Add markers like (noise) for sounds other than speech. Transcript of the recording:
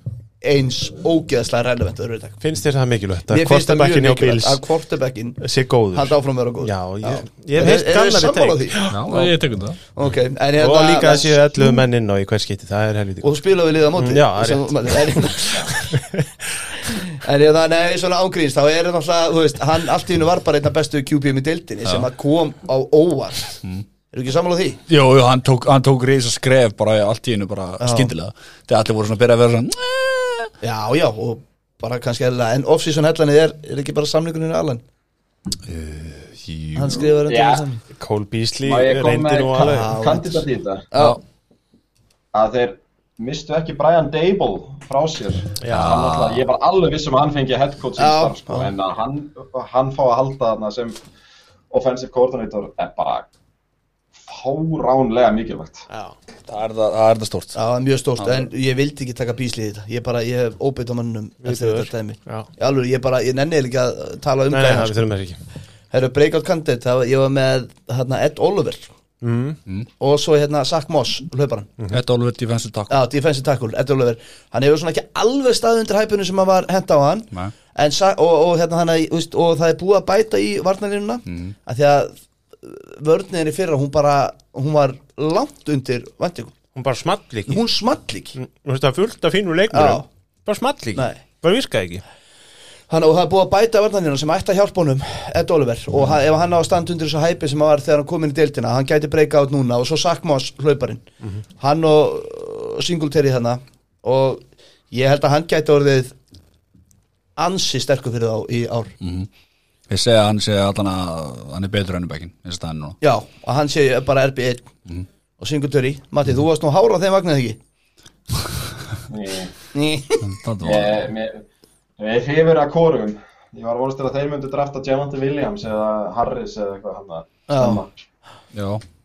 eins ógeðslega relevant öðru dag finnst þér það mikilvægt að Mér finnst það mjög quarterbackin hjá mikilvægt Bills að quarterbackin sé góður haldi áfram að vera góð Já, ég, ég hef Er- heilt er- gamla er sammála því? Já, ég tekum það Ok, en Og hérna- líka að séu 11 menn inn á í hver skiti, það er helviti og þú spilaðu við liða á móti Mm, já, það er Sem- (laughs) en ég það, nei, svona ángríns þá er það náttúrulega, þú veist, hann allt í hennu var bara einna bestu QPM í deildinni sem að kom á óvart eru ekki sammála því? Jú, jú, hann tók, hann tók reysa skref bara í allt í einu bara skyndilega Þegar allir voru svona að byrja að vera svona "Neee." já, já, og bara kannski eðla en off-season hellanið er, er ekki bara samlinguninu Allen Jú. hann skrifar undir Já. með samning Cole Beasley Má ég kom reyndi með nú kan- alveg alveg. kandidat í þetta Já. að þeir mistu ekki Brian Dable frá sér Já. Hann alltaf, ég var alveg viss um að hann fengi head coach í Já, starf sko, en að hann, hann fá að halda þarna sem offensive coordinator er bara fáránlega mikilvægt Það er það, það er það stórt Já, það er mjög stórt, en ég vildi ekki taka bíslið í þetta Ég bara, ég hef óbeitt á mannum eftir Viðbjóður. þetta dæmi Já. Í alvöru, ég bara, ég nenni eiginlega ekki að tala um Nei, gæjann, nei, sko. við þurfum þess ekki Herru, breakout candidate, það var, ég var með hérna, Ed Oliver og svo hérna Zach Moss, hlauparan Þetta Oliver Defensive Tackle Já, defensive tackle, Ed Oliver Hann hefur svona ekki alveg staðið undir hæpunum sem hann var hent á hann Nei. en, Sa- og, og, hérna, hana, veist, og það er búið að bæta í varnarlínuna mm. að því að vörninni fyrra, hún bara hún var langt undir vendingum Hún bara small ekki Hún small ekki Þú veist það er fullt af fínum Já. leikmurum Bara small ekki, Nei. bara virkaði ekki Hann, og það er búið að bæta varnarlínuna sem ætti að hjálpa honum Ed Oliver Mhm. og hann, ef hann á að standa undir þessu hæpi sem hann var þegar hann kom inn í deildina hann gæti breyka át núna og svo Sakmos hlauparinn Mhm. hann og uh, Singletary þarna og ég held að hann gæti orðið ansi sterkur fyrir þá í ár Mhm. Ég segi að hann segi allan að hann er betur ennubækin eins og það er núna já, og hann sé bara RB1 Mhm. og Singletary, Matti, þú varst nú hára á þeim vagnað ekki? Ég- Ný Það var Eh. ég- mér- Ég hrifur að kórum ég var að vonast til að þeir myndu drafta Javante Williams eða Harris eða eitthvað hann að snemma. Já